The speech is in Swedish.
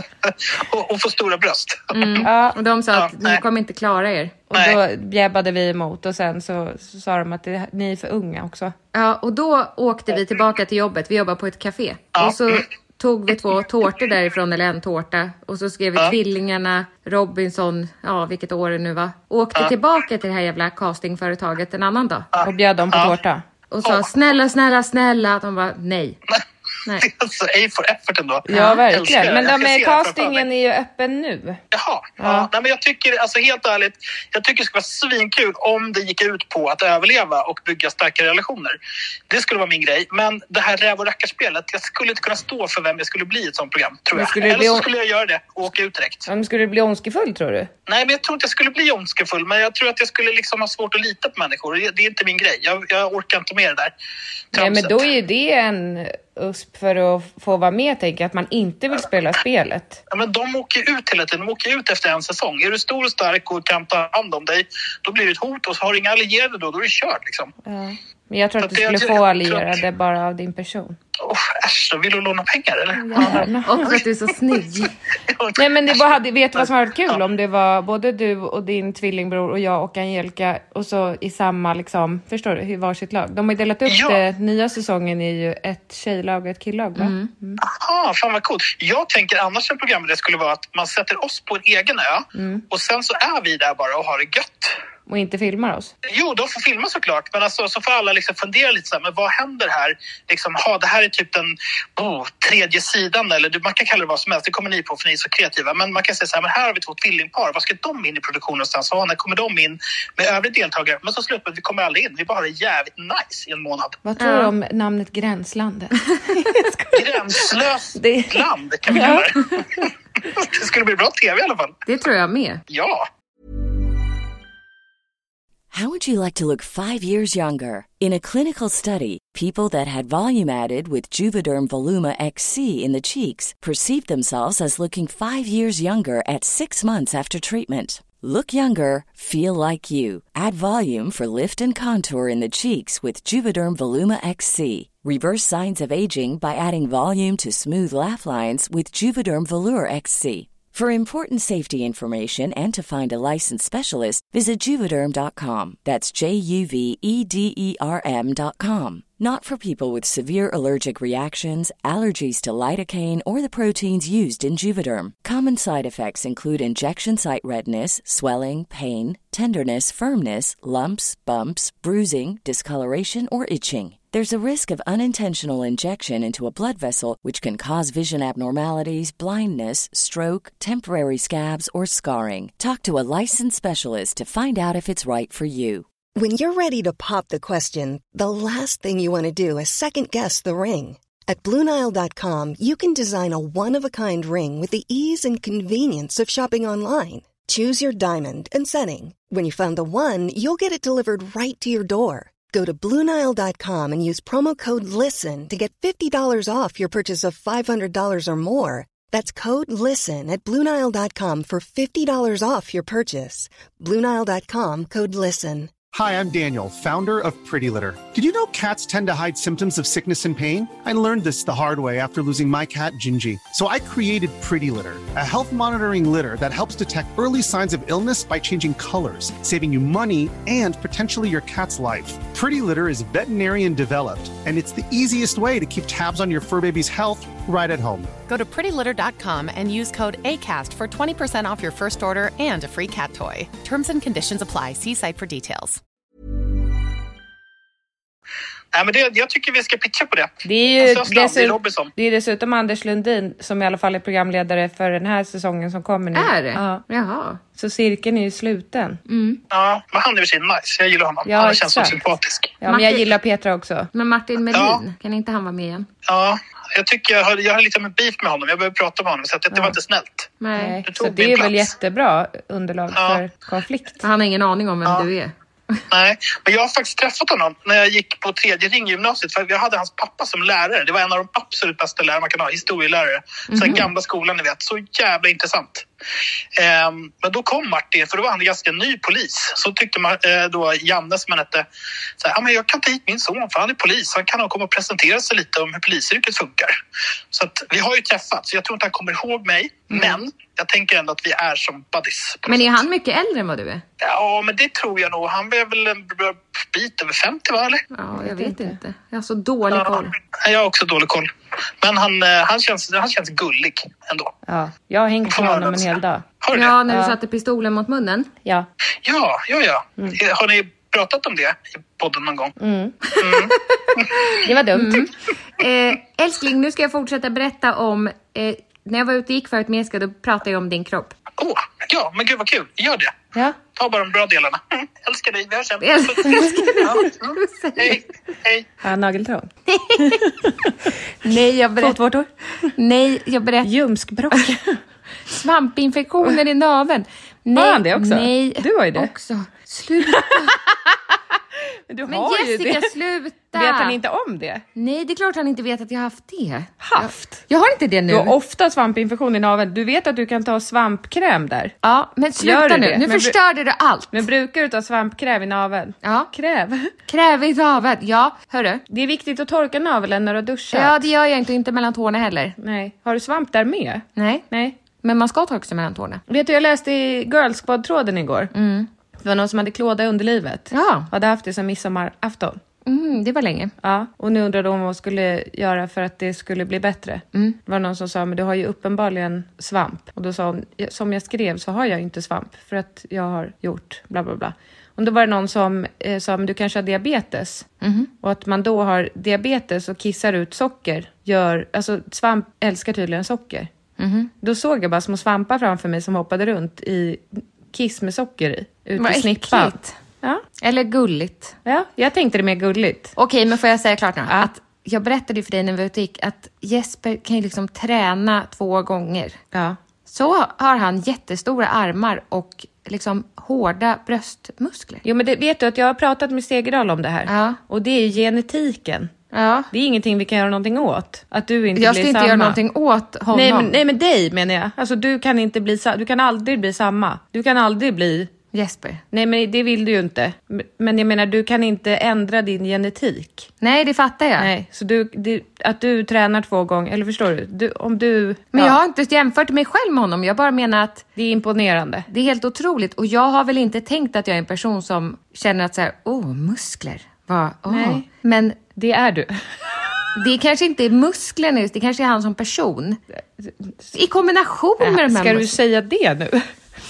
Och, och få stora bröst. Ja, Och de sa Ja, att ni nej. kommer inte klara er. och då bjäbbade vi emot och sen så, så sa de att det, ni är för unga också. Ja, och då åkte vi tillbaka till jobbet. Vi jobbade på ett café. Och så tog vi två tårtor därifrån, eller en tårta. Och så skrev vi Tvillingarna, Robinson, ja vilket år det nu var. Åkte tillbaka till det här jävla castingföretaget en annan dag. Och bjöd dem på tårta. Och sa snälla, snälla, snälla. De bara nej. Nej. Det är alltså A for effort ändå. Ja, Älskar det. verkligen. Men Jag de ska är, se det framför mig. castingen är ju öppen nu. Jaha. Ja. Nej, men jag tycker, alltså helt ärligt, jag tycker det skulle vara svinkul om det gick ut på att överleva och bygga starkare relationer. Det skulle vara min grej. Men det här räv och rackarspelet, jag skulle inte kunna stå för vem jag skulle bli i ett sånt program, tror Men jag. skulle det Eller bli- så skulle jag göra det och åka ut direkt. Ja, men skulle du bli ondskefull tror du? Nej, men jag tror inte jag skulle bli ondskefull, men jag tror att jag skulle liksom ha svårt att lita på människor. Det det är inte min grej. Jag, jag orkar inte med det där Nej, men tramset. då är ju det en USP för att få vara med, tänker jag, att man inte vill spela spelet. Ja, men de åker ju ut hela tiden. De åker ut efter en säsong. Är du stor och stark och kan ta hand om dig, då blir det ett hot. Och så har du inga allierade då, då är du körd. Liksom. Men jag tror att du Fast jag- skulle få jag tror- allierade bara av din person. Åh, äsch, då vill du låna pengar eller? Och för att du är så snygg. Nej men det bara hade, vet du vad som hade varit kul? Om det var både du och din tvillingbror och jag och Angelica och så i samma liksom, förstår du, i varsitt lag. De har ju delat upp Ja. det, nya säsongen är ju ett tjejlag och ett killag va? Mm. Aha, fan vad coolt. Jag tänker annars en programidé skulle vara att man sätter oss på en egen ö Mm. och sen så är vi där bara och har det gött. Och inte filmar oss. Jo, de får filma såklart, men alltså, så får alla liksom fundera lite så här, men vad händer här? Liksom, ha, det här är typ den oh, tredje sidan, eller du- man kan kalla det vad som helst, det kommer ni på för ni är så kreativa. Men man kan säga så här, men här har vi två tvillingpar, var ska de in i produktionen någonstans? Ja, när kommer de in med övriga deltagare? Men så slutar vi kommer aldrig in, vi bara har det jävligt nice i en månad. Vad tror du om namnet Gränslandet? Gränslöst Det- land kan vi kalla det. Det skulle bli bra tv i alla fall. Det tror jag med. Ja. How would you like to look five years younger? In a clinical study, people that had volume added with Juvederm Voluma XC in the cheeks perceived themselves as looking five years younger at six months after treatment. Look younger, feel like you. Add volume for lift and contour in the cheeks with Juvederm Voluma XC. Reverse signs of aging by adding volume to smooth laugh lines with Juvederm Volure XC. For important safety information and to find a licensed specialist, visit juvederm.com. That's J U V E D E R M.com. Not for people with severe allergic reactions, allergies to lidocaine, or the proteins used in Juvederm. Common side effects include injection site redness, swelling, pain, tenderness, firmness, lumps, bumps, bruising, discoloration, or itching. There's a risk of unintentional injection into a blood vessel, which can cause vision abnormalities, blindness, stroke, temporary scabs, or scarring. Talk to a licensed specialist to find out if it's right for you. When you're ready to pop the question, the last thing you want to do is second guess the ring. At Bluenile.com, you can design a one of a kind ring with the ease and convenience of shopping online. Choose your diamond and setting. When you find the one, you'll get it delivered right to your door. Go to Bluenile.com and use promo code LISTEN to get $50 off your purchase of $500 or more. That's code LISTEN at Bluenile.com for $50 off your purchase. Bluenile.com code LISTEN. Hi, I'm Daniel, founder of Pretty Litter. Did you know cats tend to hide symptoms of sickness and pain? I learned this the hard way after losing my cat, Gingy. So I created Pretty Litter, a health monitoring litter that helps detect early signs of illness by changing colors, saving you money and potentially your cat's life. Pretty Litter is veterinarian developed, and it's the easiest way to keep tabs on your fur baby's health right at home. Go to prettylitter.com and use code ACAST for 20% off your first order and a free cat toy. Terms and conditions apply. See site for details. Nej, men det, jag tycker vi ska pitcha på det. Det är ju Alltså, Zlatan, det är dessutom, Robinson. det är dessutom Anders Lundin som i alla fall är programledare för den här säsongen som kommer nu. Är det? Ja. Jaha. Så cirkeln är ju sluten. Ja, men han är i och för sig nice. Jag gillar honom. Ja, han känns så exakt. sympatisk. Ja, men jag gillar Petra också. Men Martin Melin, Ja. kan inte han vara med igen? Ja, jag tycker jag har, jag har lite med beef med honom. Jag behöver prata med honom, så att det var inte snällt. Nej, Du tog så det min är väl plats. jättebra underlag Ja. för konflikt. Han har ingen aning om vem du är. Nej, men jag har faktiskt träffat honom när jag gick på tredje ringgymnasiet. För jag hade hans pappa som lärare. Det var en av de absolut bästa lärare man kan ha, historielärare. Så Mhm. den gamla skolan, ni vet. Så jävla intressant. Ehm, men då kom Martin, för då var han ganska ny polis. Så tyckte man, eh, då Janne, som han hette, så här, "Ja, men jag kan ta hit min son för han är polis. Han kan nog komma och presentera sig lite om hur polisyrket funkar. Så att, vi har ju träffats, jag tror inte han kommer ihåg mig. Men jag tänker ändå att vi är som buddies. på något Mm. Men är sätt. han mycket äldre än vad du är? Ja, men det tror jag nog. Han är väl en bra bit över 50, va? Eller? Ja, jag vet inte. Jag har så dålig koll. Ja, jag har också dålig koll. Men han, eh, han, känns, han känns gullig ändå. Ja, jag har hängt Får med man honom en säga. hel dag. Har du Ja, det? när du satte pistolen mot munnen. Ja. Ja, ja, ja. Mm. Eh, Har ni pratat om det i podden någon gång? Det var dumt. Eh, älskling, nu ska jag fortsätta berätta om eh, när jag var ute och gick förut med Jessica, då pratade jag om din kropp. Åh, ja, men gud vad kul. Gör det. Ja. Ta bara de bra delarna. Mm, älskar dig. Vi hörs sen. Jag älskar det Ja, mm. du säger. Hej, hej. Har jag nageltrång? Nej, jag berättar. Fotvårtor? Nej, jag berättar. Ljumskbråck? Svampinfektioner i naveln. Nej, han det också? Nej, Du har ju det. Också. Sluta. Du Men har ju Jessica, det. sluta. Vet han inte om det? Nej, det är klart han inte vet att jag har haft det. Haft? Jag har inte det nu. Du har ofta svampinfektion i naveln. Du vet att du kan ta svampkräm där? ja, men Gör sluta du nu. det? Nu Men- förstörde du allt. Men brukar du ta svampkräm i naveln? Ja. Kräv? Kräv i naveln. Ja, hörru. Det är viktigt att torka naveln när du har duschat. Ja, det gör jag inte. och Inte mellan tårna heller. Nej. Har du svamp där med? Nej. Nej. Men man ska ta också mellan tårna. Vet du, jag läste i Girlsquad-tråden igår. Det var någon som hade klåda i underlivet. Mm. Ja. Hade haft det som midsommarafton. Mm, det var länge. Ja, och nu undrade hon vad hon skulle göra för att det skulle bli bättre. Mm. Det var någon som sa, men du har ju uppenbarligen svamp. Och då sa hon, "Ja, som jag skrev så har jag ju inte svamp för att jag har gjort bla bla bla. Och då var det någon som eh, sa, men du kanske har diabetes. Mm-hmm. Och att man då har diabetes och kissar ut socker gör, alltså svamp älskar tydligen socker. Mm-hmm. Då såg jag bara små svampar framför mig som hoppade runt i kiss med socker i, ut Vad i snippan. äckligt. Ja, Eller gulligt. ja, jag tänkte det mer gulligt. Okej, men får jag säga klart nu? Att jag berättade ju för dig när vi var ute och gick att Jesper kan ju liksom träna två gånger. Ja. Så har han jättestora armar och liksom hårda bröstmuskler. Jo, men det, vet du att jag har pratat med Segerdahl om det här. Ja. Och det är ju genetiken. Ja. Det är ingenting vi kan göra någonting åt. Att du inte Jag blir ska inte samma. göra någonting åt honom. Nej men, nej, men dig menar jag. Alltså du kan inte bli sa- Du kan aldrig bli samma. Du kan aldrig bli... Jesper. Nej, men det vill du ju inte. M- Men jag menar, du kan inte ändra din genetik. Nej, det fattar jag. Nej, så du, det, att du tränar två gånger, eller förstår du? du om du... Men ja, jag har inte jämfört mig själv med honom. Jag bara menar att Det är imponerande. det är helt otroligt. Och jag har väl inte tänkt att jag är en person som känner att så här, åh, muskler. Vad, åh. Nej. Men Det är du. det kanske inte är musklerna just, det kanske är han som person. I kombination med de här Ska du musklerna. säga det nu?